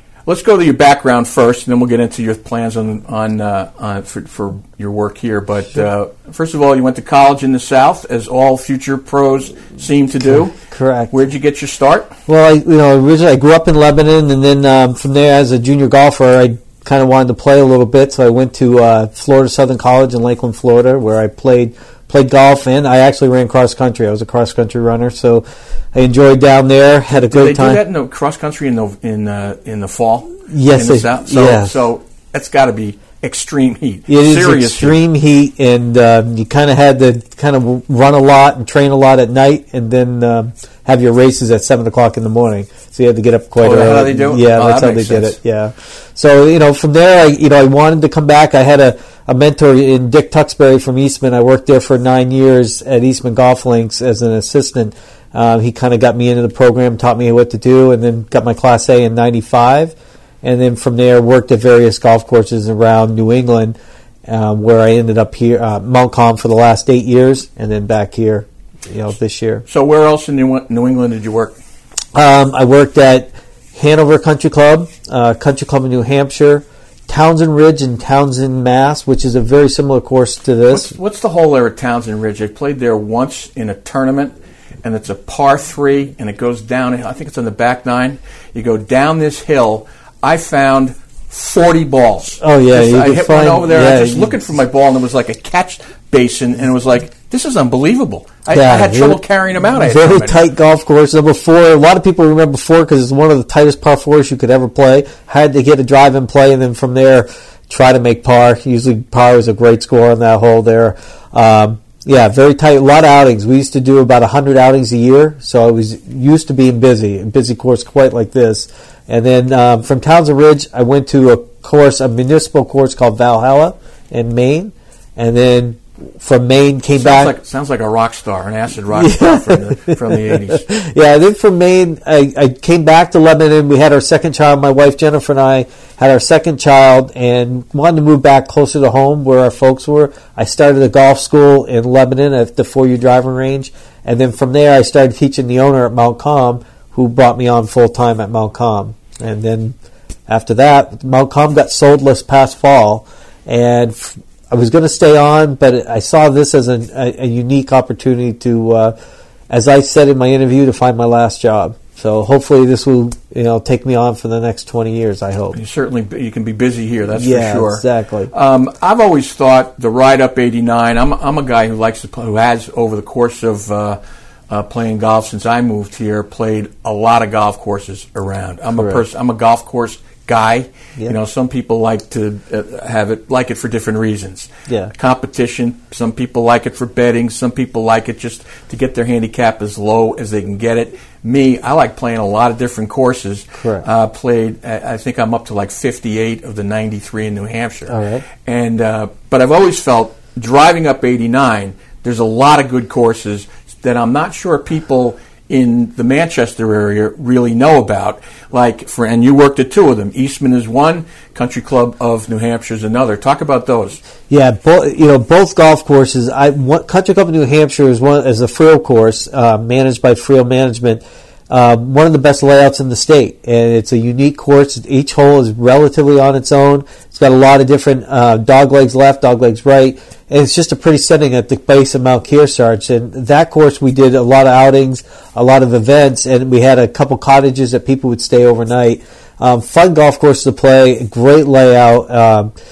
let's go to your background first, and then we'll get into your plans on on, uh, on for, for your work here. But uh, first of all, you went to college in the South, as all future pros seem to do. Correct. Where'd you get your start? Well, I, you know, originally I grew up in Lebanon, and then um, from there, as a junior golfer, I kind of wanted to play a little bit, so I went to uh, Florida Southern College in Lakeland, Florida, where I played played golf, and I actually ran cross country. I was a cross country runner, so I enjoyed down there. Had a Did great they time. do that in the cross country in the in uh, in the fall? Yes, in the they- South? So, yes. so that's got to be extreme heat. It is Serious heat. extreme heat, and um, you kind of had to kind of run a lot and train a lot at night, and then um, have your races at seven o'clock in the morning. So you had to get up quite Oh, early. how they do it? Yeah, Oh, that's that how they makes did it. Yeah. So you know, from there, I you know, I wanted to come back. I had a, a mentor in Dick Tuxbury from Eastman. I worked there for nine years at Eastman Golf Links as an assistant. Um, he kind of got me into the program, taught me what to do, and then got my Class A in '95 and then from there worked at various golf courses around New England, um, where I ended up here uh, Montcalm for the last eight years, and then back here, you know, this year. So where else in New, New England did you work? Um, I worked at Hanover Country Club, uh, Country Club in New Hampshire, Townsend Ridge in Townsend, Mass, which is a very similar course to this. What's, what's the hole there at Townsend Ridge? I played there once in a tournament, and it's a par three, and it goes down. I think it's on the back nine. You go down this hill. I found 40 balls. Oh, yeah, Just- I hit find- one over there. yeah, I was just looking for my ball, and it was like a catch basin, and it was like, this is unbelievable. I, I had trouble carrying them out. Very tight golf course. Number four. A lot of people remember four because it's one of the tightest par fours you could ever play. Had to get a drive and play, and then from there try to make par. Usually par is a great score on that hole there. Um, yeah, very tight. A lot of outings. We used to do about hundred outings a year, so I was used to being busy. A busy course quite like this. And then um, from Townsend Ridge, I went to a course, a municipal course called Valhalla in Maine, and then from Maine came Sounds back. like, sounds like a rock star, an acid rock star from the, from the 80s. yeah, then from Maine, I, I came back to Lebanon. We had our second child. My wife Jennifer and I had our second child, and wanted to move back closer to home where our folks were. I started a golf school in Lebanon at the four-year driving range, and then from there, I started teaching the owner at Montcalm, who brought me on full time at Montcalm. And then after that, Montcalm got sold this past fall, and f- I was going to stay on, but I saw this as a, a, a unique opportunity to, uh, as I said in my interview, to find my last job. So hopefully this will, you know, take me on for the next 20 years, I hope. You certainly you can be busy here. That's Yeah, for sure. exactly. Um, I've always thought the ride up 89. I'm I'm a guy who likes to play, who has over the course of uh, uh, playing golf since I moved here played a lot of golf courses around. I'm a Correct. person. I'm a golf course guy. Yeah. You know, some people like to uh, have it like it for different reasons. Yeah. Competition. Some people like it for betting. Some people like it just to get their handicap as low as they can get it. Me, I like playing a lot of different courses. Correct. Uh, played. I I think I'm up to like 58 of the 93 in New Hampshire. All right. And uh, but I've always felt driving up 89. There's a lot of good courses that I'm not sure people in the Manchester area really know about. Like for and you worked at two of them. Eastman is one. Country Club of New Hampshire is another. Talk about those. Yeah, both you know both golf courses. I one, Country Club of New Hampshire is one is a Frio course uh, managed by Frio Management. Um, one of the best layouts in the state, and it's a unique course. Each hole is relatively on its own. It's got a lot of different uh, dog legs left, dog legs right, and it's just a pretty setting at the base of Mount Kearsarge. And that course, we did a lot of outings, a lot of events, and we had a couple cottages that people would stay overnight. Um, fun golf course to play, great layout. Um,